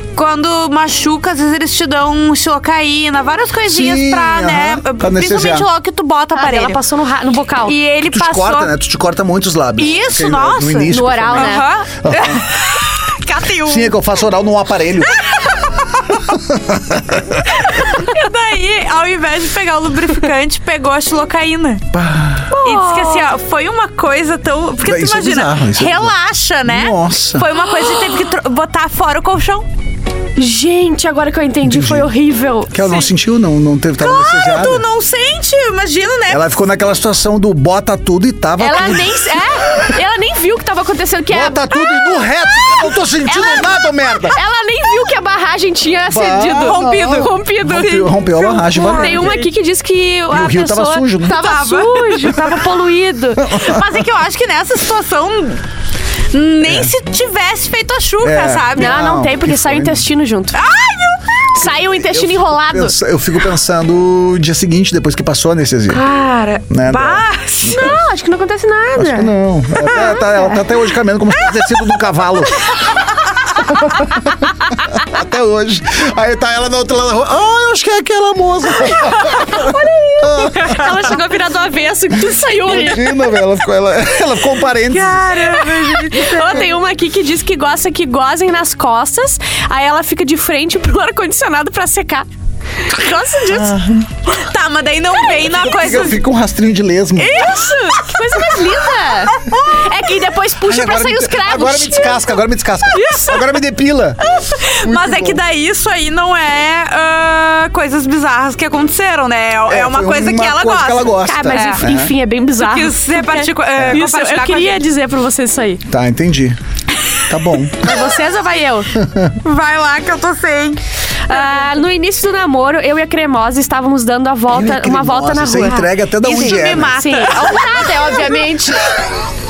Quando machuca, às vezes eles te dão xilocaína, várias coisinhas Sim, pra, aham, né? pra anestesiar. principalmente logo que tu bota Ah, aparelho. ela passou no, ra- no bocal. E ele Tu te passou. corta, né? Tu te corta muito os lábios. Isso, Porque, nossa. No, início, No oral, né? Aham. Cata um. Sim, é que eu faço oral num aparelho. Ah, Daí, ao invés de pegar o lubrificante, pegou a xilocaína. E disse que assim, ó, foi uma coisa tão. Porque tu Isso é imagina, bizarro, isso é bizarro. relaxa, né? Nossa. Foi uma coisa que teve que tro- botar fora o colchão. Gente, agora que eu entendi, foi horrível. Que ela não sentiu, não, não teve tava Cara, anestesiada. tu não sente, imagina, né? Ela ficou naquela situação do bota tudo e tava Ela tudo. nem. É, ela nem viu o que tava acontecendo, que é. Bota tá tudo e no reto, eu não tô sentindo nada, ô merda. Ela tá nem viu que a barragem tinha cedido. não. Rompido. Rompido. Rompeu, rompeu a barragem, Tem valeu. uma aqui que diz que a o rio pessoa tava sujo, né? tava Tava. sujo, tava poluído. Mas é que eu acho que nessa situação. Nem se tivesse feito a chuca, É. sabe? Não, não, Não, tem, porque que sai o foi. intestino junto. Ai, meu Deus! Sai o intestino enrolado. Pensa- eu fico pensando o dia seguinte, depois que passou a anestesia. Cara, Né, mas... Não, acho que não acontece nada. Não, ela tá, ela tá até hoje caminhando como se tivesse descido de um cavalo. até hoje. Aí tá ela na outra lado da rua. Ah, eu acho que é aquela moça. Ela chegou virada do avesso e saiu. né? Imagina, velho. Ela ficou, ela, ela ficou um parênteses. Caramba, gente. Ó, tem uma aqui que diz que gosta que gozem nas costas, aí ela fica de frente pro ar-condicionado pra secar. Gosta Ah. disso. Tá, mas daí não vem na coisa. Eu fico um rastrinho de lesma. Isso! Que coisa mais linda! É que depois puxa Ai, pra agora sair me- os cravos. Ah. Agora me descasca, agora me descasca. Agora me depila. Mas Muito é que bom. daí isso aí não é ah, coisas bizarras que aconteceram, né? É, é uma foi coisa, que, ela coisa gosta. que ela gosta. Cara, Ah, mas É. enfim, enfim, é bem bizarro. Quis repartir, co- eh, Isso, compartilhar eu com a queria gente. dizer pra vocês isso aí. Tá, entendi. Tá bom. Pra vocês ou vai eu? Vai lá que eu tô sem. Ah, no início do namoro, eu e a Cremosa estávamos dando a volta, Eu e a uma volta na Cremosa, você rua. entrega até da Isso onde me é, né? mata. Sim, alvorada, obviamente.